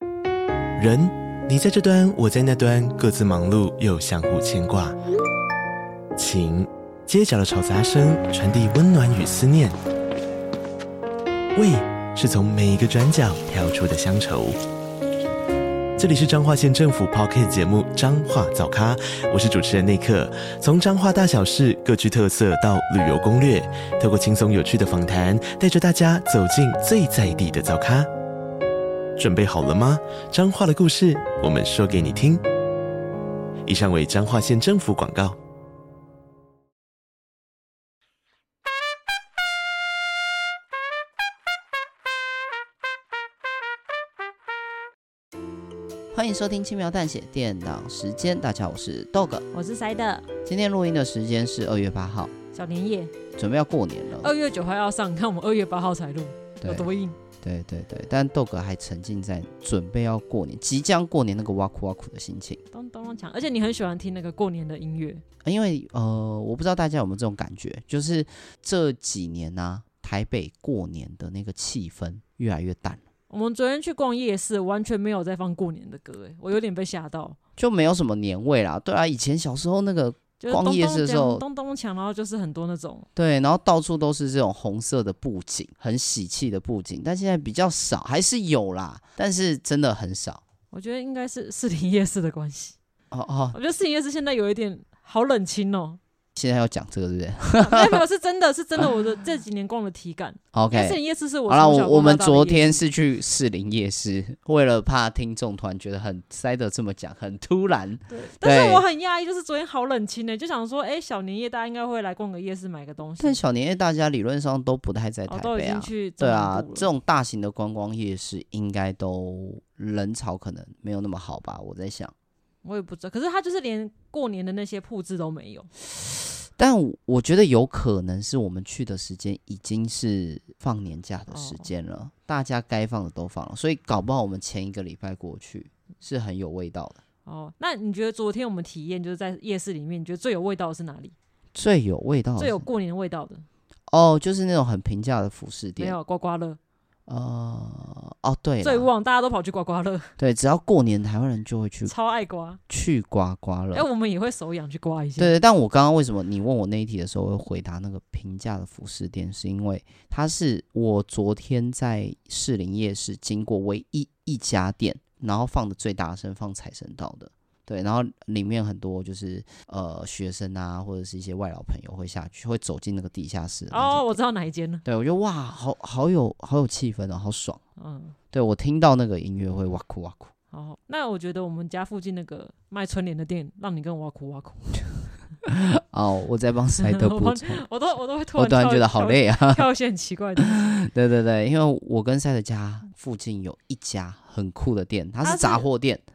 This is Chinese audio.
人，你在这端，我在那端，各自忙碌又相互牵挂。情，街角的吵杂声传递温暖与思念。味，是从每一个转角跳出的乡愁。这里是彰化县政府 p o c k t 节目《彰化早咖》，我是主持人内克。从彰化大小事各具特色到旅游攻略，透过轻松有趣的访谈，带着大家走进最在地的早咖。准备好了吗？彰化的故事，我们说给你听。以上为彰化县政府广告。欢迎收听轻描淡写电脑时间，大家好，我是 Dog。我是塞的今天录音的时间是二月八号，小年夜，准备要过年了。二月九号要上，你看我们二月八号才录，有对多硬？对对对，但 Dog 还沉浸在准备要过年、即将过年那个哇酷哇酷的心情。咚咚咚锵！而且你很喜欢听那个过年的音乐，呃因为呃，我不知道大家有没有这种感觉，就是这几年呢、台北过年的那个气氛越来越淡了，我们昨天去逛夜市，完全没有在放过年的歌，哎，我有点被吓到。就没有什么年味啦。对啊，以前小时候那个就是逛咚咚夜市的时候锵咚咚锵，然后就是很多那种，对，然后到处都是这种红色的布景，很喜气的布景，但现在比较少，还是有啦，但是真的很少。我觉得应该是 士林夜市的关系。哦哦我，觉得士林夜市现在有一点好冷清哦，现在要讲这个对不对没有没有，是真的是真的，我的这几年逛的 体感。因为士？OK，林夜市是我哎好了，从小我我逛到们大的昨夜天市是去士林夜市，为了怕听众团觉得很塞得这么讲很突然，对，但对是我很讶异，就是昨天好冷清呢、就想说，哎、小年夜大家应该会来逛个夜市买个东西。但小年夜大家理论上都不太在哦，台都已北经啊。去中对南啊部，了这种大型的观光夜市应该都人潮可能没有那么好吧，我在想。我也不知道，可是他就是连过年的那些铺子都没有，但我我觉得有可能是我们去的时间已经是放年假的哦时间了，大家该放的都放了，所以搞不好我们前一个礼拜过去是很有味道的。哦，那你觉得昨天我们体验就是在夜市里面，你觉得最有味道的是哪里？最有味道的最有哦是过年味道的哦，就是那种很平价的服饰没店，有刮刮乐，呃，哦对最啦，旺，大家都跑去刮刮乐，对，只要过年台湾人就会去超爱刮。去刮刮乐哎、。我们也会手痒去刮一下。对，对，但我刚刚为什么你问我那一题的时候，我会回答那个平价的服饰店，是因为它是我昨天在士林夜市经过唯一一家店，然后放的最大声，放财神到的。对，然后里面很多就是呃学生啊，或者是一些外劳朋友会下去，会走进那个地下室的那种。哦，我知道哪一间了。对我觉得哇，好好有好有气氛哦，好爽。嗯，对我听到那个音乐会哇酷哇酷，好，那我觉得我们家附近那个卖春联的店，让你跟我挖苦挖苦，哦，我在帮 塞德 我补帮充，我都 我都会突我然突然跳觉得好跳累啊。跳一些很奇怪的。 对对对，因为我跟赛德家附近有一家很酷的店，它它是是杂货店，